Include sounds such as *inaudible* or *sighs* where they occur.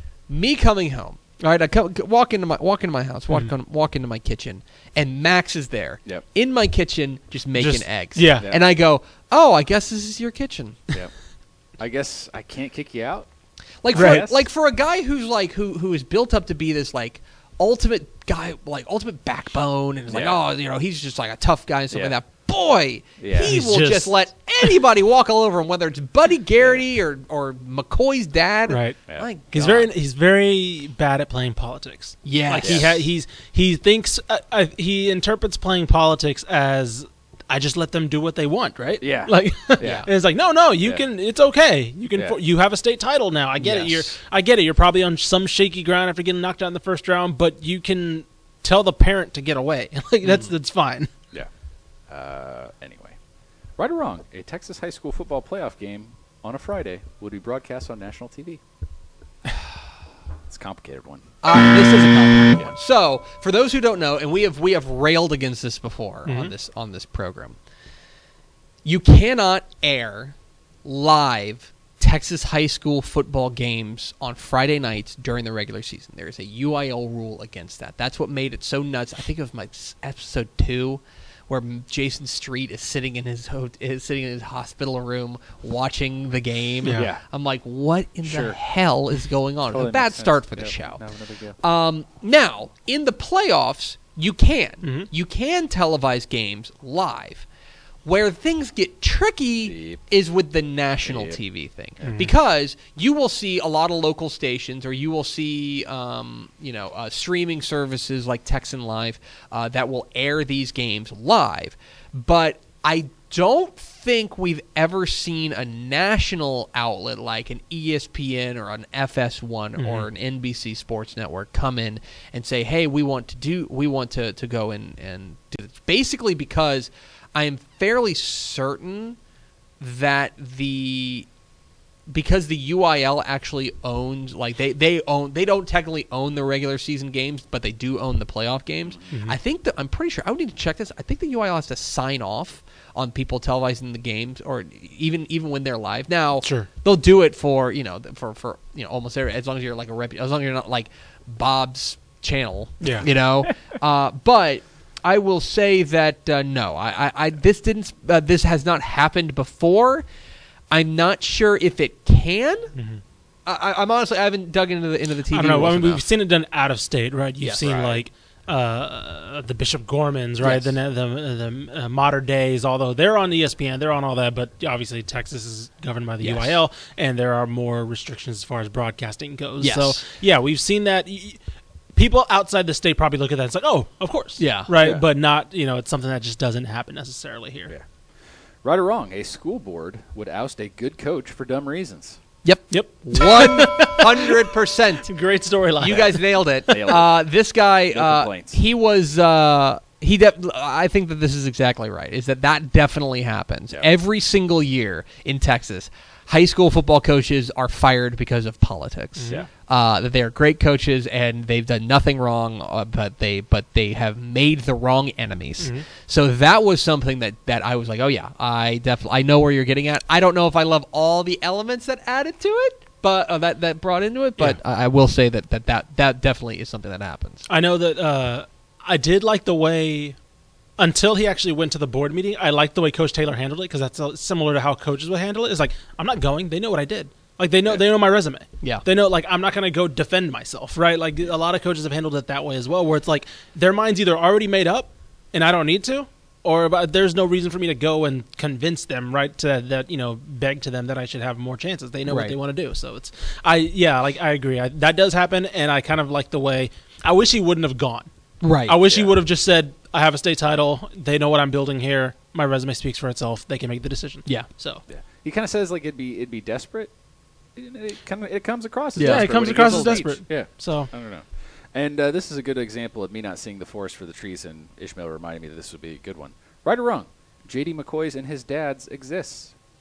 me coming home. All right, I come, walk into my walk into my house, walk Mm-hmm. on, walk into my kitchen, and Max is there Yep. in my kitchen just making Just- eggs. yeah. Yeah. and I go, oh, I guess this is your kitchen. Yep. I guess I can't kick you out. Like for Right. like for a guy who's like who who is built up to be this like ultimate guy like ultimate backbone and is like Yeah. oh you know he's just like a tough guy and stuff Yeah. like that. Boy, Yeah. he He's will just, just- let anybody walk all over him, whether it's Buddy Garrity or or McCoy's dad. Right. Yeah. My He's God. very he's very bad at playing politics. Yes. Like he ha- he's he thinks uh, uh, he interprets playing politics as I just let them do what they want, right? Yeah. *laughs* Like, Yeah. and it's like, no, no, you Yeah. can. It's okay. You can. Yeah. for- you have a state title now. I get it. You're. Yes. I get it. You're probably on some shaky ground after getting knocked out in the first round, but you can tell the parent to get away. *laughs* like Mm. that's that's fine. Yeah. Uh, anyway, right or wrong, a Texas high school football playoff game on a Friday will be broadcast on national TV. *sighs* it's a complicated one. Uh, this is a complicated Yeah. one. So, for those who don't know, and we have we have railed against this before Mm-hmm. on this on this program. You cannot air live Texas high school football games on Friday nights during the regular season. There is a UIL rule against that. That's what made it so nuts. I think it was my s- episode two, where m- Jason Street is sitting in his ho- is sitting in his hospital room watching the game. Yeah. Yeah. I'm like, what in Sure. the hell is going on? Totally a bad makes sense. start for the Yep. show. No, no big deal. Um, now, in the playoffs, you can. Mm-hmm. You can televise games live. Where things get tricky Yep. is with the national Yep. TV thing. Because you will see a lot of local stations or you will see, um, you know, uh, streaming services like Texan Live uh, that will air these games live. But I don't think we've ever seen a national outlet like an E ESPN or an FS1 or an NBC Sports Network come in and say, "Hey, we want to do we want to to go and and do this." Basically because I am fairly certain that the because the UIL actually owns like they they own they don't technically own the regular season games, but they do own the playoff games. I think that I'm pretty sure I would need to check this. I think the UIL has to sign off on people televising the games or even even when they're live. Now Sure. they'll do it for, you know, for for you know almost every as long as you're like a rep as long as you're not like Bob's channel. Yeah. You *laughs* know? uh, but I will say that uh, no, I, I, I this didn't uh, this has not happened before. I'm not sure if it can. I, I- I'm honestly I haven't dug into the into the TV. Mm-hmm. I don't know. I rules mean, we've enough. seen it done out of state, right? You've Yeah. seen like uh, the Bishop Gormans, right? Yes. The The the, the uh, modern days, although they're on E ESPN, they're on all that, but obviously Texas is governed by the Yes. UIL, and there are more restrictions as far as broadcasting goes. Yes. So yeah, we've seen that. Y- y- People outside the state probably look at that and it's like, oh, of course. Yeah. Right. Yeah. But not, you know, it's something that just doesn't happen necessarily here. Yeah. Right or wrong, a school board would oust a good coach for dumb reasons. *laughs* Yep. Yep. One hundred percent. Great storyline. You guys nailed *laughs* it. Nailed it. Uh, this guy, No uh, complaints. he was. Uh, he def- I think that this is exactly right. Is that that definitely happens Yeah. every single year in Texas? High school football coaches are fired because of politics. Yeah. Uh, that they are great coaches and they've done nothing wrong, uh, but they but they have made the wrong enemies. Mm-hmm. So that was something that, that I was like, oh yeah, I definitely I know where you're getting at. I don't know if I love all the elements that added to it, but uh, that that brought into it. But I, I will say that, that that that definitely is something that happens. I know that uh, I did like the way until he actually went to the board meeting. I liked the way Coach Taylor handled it because that's uh, similar to how coaches would handle it. It's like I'm not going. They know what I did. Like they know they know my resume. Yeah. they know like I'm not gonna go defend myself. Right. Like a lot of coaches have handled it that way as well, where it's like their mind's either already made up and I don't need to. Or about, there's no reason for me to go and convince them, right? To, that you know, beg to them that I should have more chances. They know what Right. they want to do. So it's, I yeah, like I agree. I, that does happen, and I kind of like the way. I wish he wouldn't have gone. Right. I wish he Yeah. would have just said, "I have a state title. They know what I'm building here. My resume speaks for itself. They can make the decision." Yeah. So Yeah. He kind of says like it'd be it'd be desperate. It, it kind of it comes across as Yeah, it desperate comes when across gives as old speech. desperate. Yeah. so I don't know. And uh, this is a good example of me not seeing the forest for the trees, and Ishmael reminded me that this would be a good one. Right or wrong, J.D. McCoy's and his dad's exists.